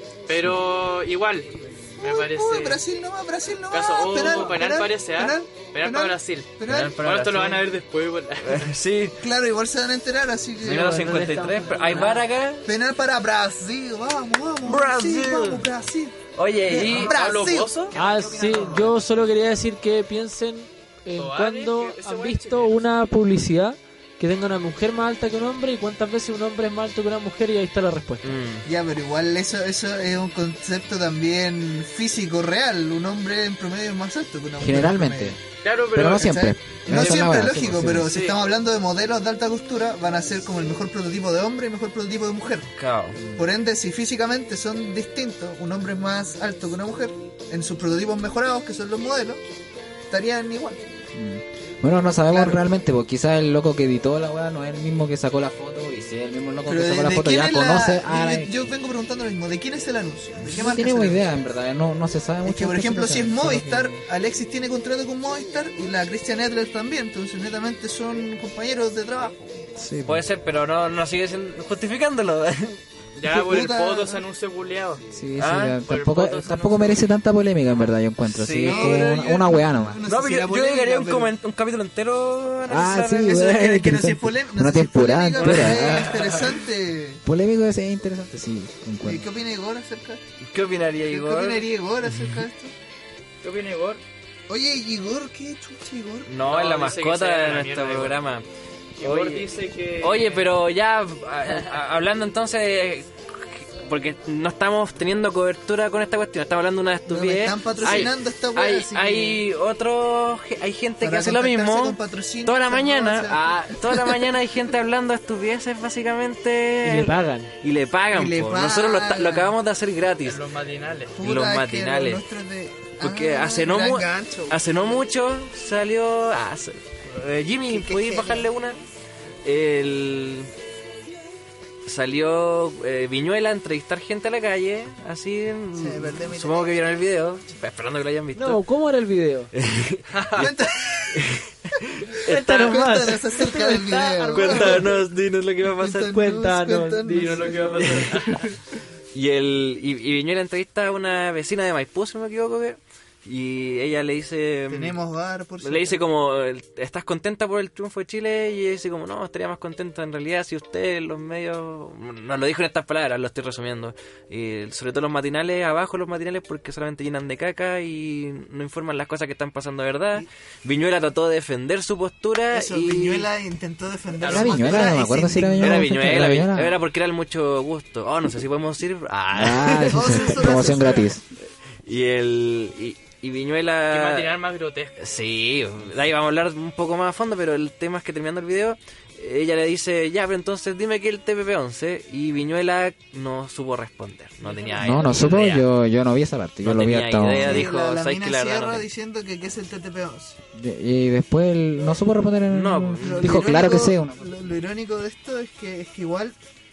pero igual me Uy, parece uy, Brasil no va, Brasil no va. caso oh, penal, penal, parece ¿ah? penal, penal, para Brasil penal. Penal. Para bueno esto lo van a ver Brasil. después bueno. sí, Claro, igual se van a enterar, así que. minuto 53, pero hay bar acá, Penal para Brasil, vamos, vamos. Brasil. vamos, Brasil. oye, y... Bra- Eh, Pablo Brasil. Pozo Ah, sí, yo solo quería decir que piensen en Toares, cuando que ese han weón visto chileno. una publicidad que tenga una mujer más alta que un hombre y cuántas veces un hombre es más alto que una mujer y ahí está la respuesta. Mm, Ya, pero igual eso, eso es un concepto también físico real. Un hombre en promedio es más alto que una mujer. en Generalmente, promedio. claro pero no pero No, siempre. Esa es la siempre weá, es lógico, sí, pero sí. si Sí. estamos hablando de modelos de alta costura, van a ser como el mejor prototipo de hombre y el mejor prototipo de mujer. cao. Por ende, si físicamente son distintos, un hombre es más alto que una mujer, en sus prototipos mejorados, que son los modelos, estarían igual. Mm. Bueno, no sabemos Claro. realmente, porque quizás el loco que editó la weá no es el mismo que sacó la foto, y si es el mismo loco Pero que de, sacó la de foto quién ya es la- conoce ah, de- eh. a la... de- Yo vengo preguntando lo mismo, ¿de quién es el anuncio? ¿De qué No marca es tenemos el idea, en verdad, ¿eh? no, no se sabe anuncio? mucho. Es que, de por esta ejemplo, si es situación, Movistar, solo que- Alexis tiene contrato con Movistar y la Christian Edler también, entonces netamente son compañeros de trabajo. Sí, Puede ser, pero no, no sigue siendo, justificándolo. ya por el Puta. foto se anunció culiado Sí, sí, Ah, ya, por el tampoco, voto, eso tampoco no- merece tanta polémica, en verdad, yo encuentro. Sí. Sí, es No, como pero una, yo- una weá nomás. no sé No, si pero la yo, yo dedicaría polémica, un, pero- comen- un capítulo entero a Ah, analizar sí, eso. weá, que- que no sé si es interesante. polémica, no Una sé si es temporada polémica, pero entera. ¿eh? es interesante. Polémico es es interesante, sí, ¿Y encuentro. ¿Qué opina Igor acerca de esto? ¿Qué opinaría ¿Qué Igor? opinaría Igor acerca de esto? ¿qué opina Igor? Oye, Igor, ¿qué chucha Igor? No, No, es la dice que mascota se haga de la nuestro mierda, Igor. programa. Igor Oye. dice que Oye, pero ya a- a- hablando entonces, porque no estamos teniendo cobertura con esta cuestión, estamos hablando de una No me estupidez. están patrocinando esta weá, hay, así que- hay otro, hay gente que Para hace lo contactarse mismo. con patrocinio, Toda la esta mañana, weá, ah, toda la mañana hay gente hablando estupideces básicamente. Y le pagan. Y le pagan, Y le po. Nosotros lo, ta- lo pagan. Ah, acabamos de hacer gratis. En los matinales. Puta, los es que matinales. nuestros de- Porque Ah, hace, no gran mu- gancho, weón. hace no mucho salió. ah, se- eh, Jimmy, Qué- qué ¿podéis genio. bajarle una? El. Salió eh, Viñuela a entrevistar gente a la calle, así. Se me perdió mi supongo que vieron el video, esperando que lo hayan visto. No, ¿cómo era el video? Cuenta- Cuéntanos Cuéntanos más. acerca del video. Cuéntanos, dinos lo que va a pasar. Cuéntanos, dinos lo que va a pasar. Y el y, y Viñuela entrevista a una vecina de Maipú, si no me equivoco, que- y ella le dice... mm, Tenemos bar, por Le dice como, ¿estás contenta por el triunfo de Chile? Y ella dice como, no, estaría más contenta en realidad si usted, los medios... Nos lo dijo en estas palabras, lo estoy resumiendo. Y sobre todo los matinales, abajo los matinales, porque solamente llenan de caca y no informan las cosas que están pasando de verdad. Viñuela trató de defender su postura Eso, y... Viñuela intentó defender ¿Era su Viñuela? postura No me y acuerdo se si era indignó. Era Viñuela. Viñuela, Era Viñuela, Viñuela. era porque era el mucho gusto. Oh, no sé si podemos decir... Ah. Ah, sí, Oh, sí, sí, sí, promoción sí, sí. gratis. Y el. Y, y Qué Viñuela. matinal más grotesco. Sí, de ahí vamos a hablar un poco más a fondo, pero el tema es que terminando el video, ella le dice, ya, pero entonces dime que el TPP-11. Y Viñuela no supo responder. No tenía No, no supo, idea. yo, yo no vi esa parte. Yo No lo vi tenía hasta. idea. Sí, dijo, la, la ¿sabes mina qué? La verdad no Sierra te- diciendo que qué es el TTP-11. Y después él no supo responder en. No, Lo- dijo, lo claro que irónico- sí. una- Lo, lo irónico de esto es que, es que igual